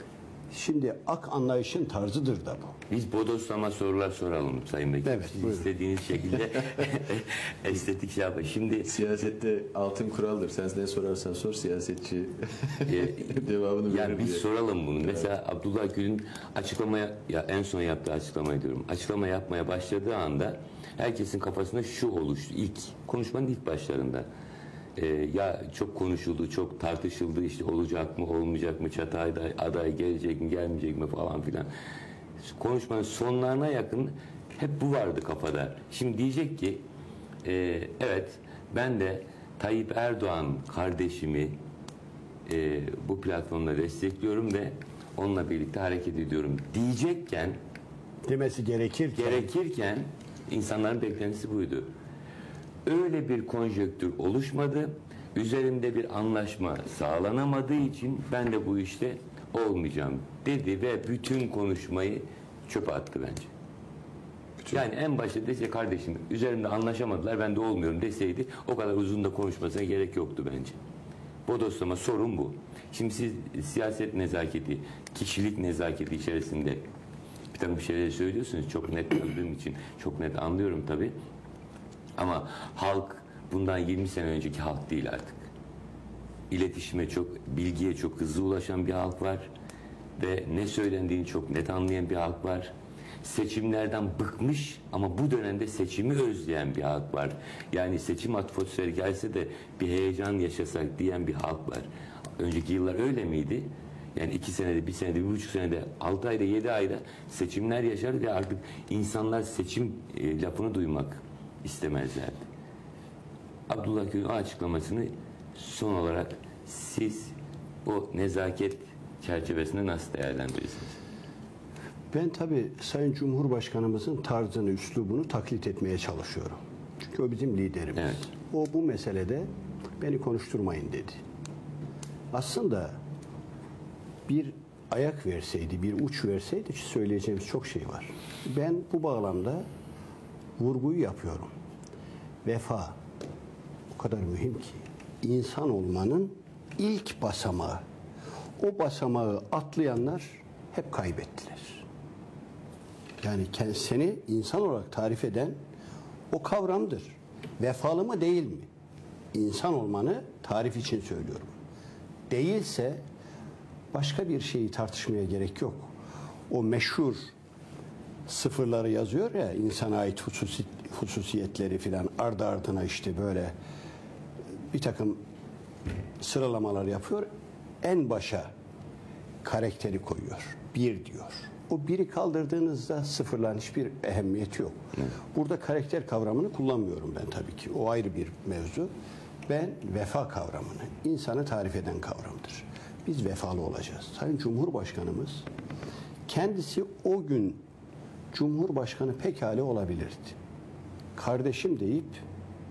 şimdi ak anlayışın tarzıdır da bu. Biz bodoslama sorular soralım Sayın Bekir. Evet, Siz buyurun. istediğiniz şekilde estetik şey yapın. Şimdi Siyasette altın kuraldır. Sen ne sorarsan sor siyasetçi e, devamını verir Yani biz diye. soralım bunu. Mesela Abdullah Gül'ün açıklamaya ya en son yaptığı açıklama diyorum. Açıklama yapmaya başladığı anda herkesin kafasında şu oluştu. İlk konuşmanın ilk başlarında. Ee, ya çok konuşuldu, çok tartışıldı işte olacak mı, olmayacak mı, Çatay aday, aday gelecek mi, gelmeyecek mi falan filan. Konuşmanın sonlarına yakın hep bu vardı kafada. Şimdi diyecek ki e, evet ben de Tayyip Erdoğan kardeşimi e, bu platformda destekliyorum ve onunla birlikte hareket ediyorum diyecekken Demesi gerekir ki gerekirken insanların beklentisi buydu. Öyle bir konjöktür oluşmadı. Üzerimde bir anlaşma sağlanamadığı için ben de bu işte olmayacağım dedi ve bütün konuşmayı çöpe attı bence. Yani en başta dese kardeşim üzerimde anlaşamadılar ben de olmuyorum deseydi o kadar uzun da konuşmasına gerek yoktu bence. Bodoslama sorun bu. Şimdi siz siyaset nezaketi, kişilik nezaketi içerisinde bir takım şeyler söylüyorsunuz. Çok net gördüğüm için çok net anlıyorum tabii. Ama halk bundan 20 sene önceki halk değil artık. İletişime çok, bilgiye çok hızlı ulaşan bir halk var. Ve ne söylendiğini çok net anlayan bir halk var. Seçimlerden bıkmış ama bu dönemde seçimi özleyen bir halk var. Yani seçim atmosferi gelse de bir heyecan yaşasak diyen bir halk var. Önceki yıllar öyle miydi? Yani iki senede, bir senede, bir buçuk senede, altı ayda, yedi ayda seçimler yaşar ve artık insanlar seçim e, lafını duymak istemezlerdi. Abdullah Gül'ün açıklamasını son olarak siz o nezaket çerçevesinde nasıl değerlendirirsiniz? ben tabii Sayın Cumhurbaşkanımızın tarzını, üslubunu taklit etmeye çalışıyorum. Çünkü o bizim liderimiz. Evet. O bu meselede beni konuşturmayın dedi. Aslında bir ayak verseydi, bir uç verseydi söyleyeceğimiz çok şey var. Ben bu bağlamda vurguyu yapıyorum. Vefa o kadar mühim ki insan olmanın ilk basamağı. O basamağı atlayanlar hep kaybettiler. Yani kendisini insan olarak tarif eden o kavramdır. Vefalı mı değil mi? İnsan olmanı tarif için söylüyorum. Değilse başka bir şeyi tartışmaya gerek yok. O meşhur sıfırları yazıyor ya insana ait hususi, hususiyetleri filan ardı ardına işte böyle bir takım sıralamalar yapıyor. En başa karakteri koyuyor. Bir diyor. O biri kaldırdığınızda sıfırlan hiçbir ehemmiyeti yok. Burada karakter kavramını kullanmıyorum ben tabii ki. O ayrı bir mevzu. Ben vefa kavramını, insanı tarif eden kavramdır. Biz vefalı olacağız. Sayın Cumhurbaşkanımız kendisi o gün Cumhurbaşkanı pekala olabilirdi. Kardeşim deyip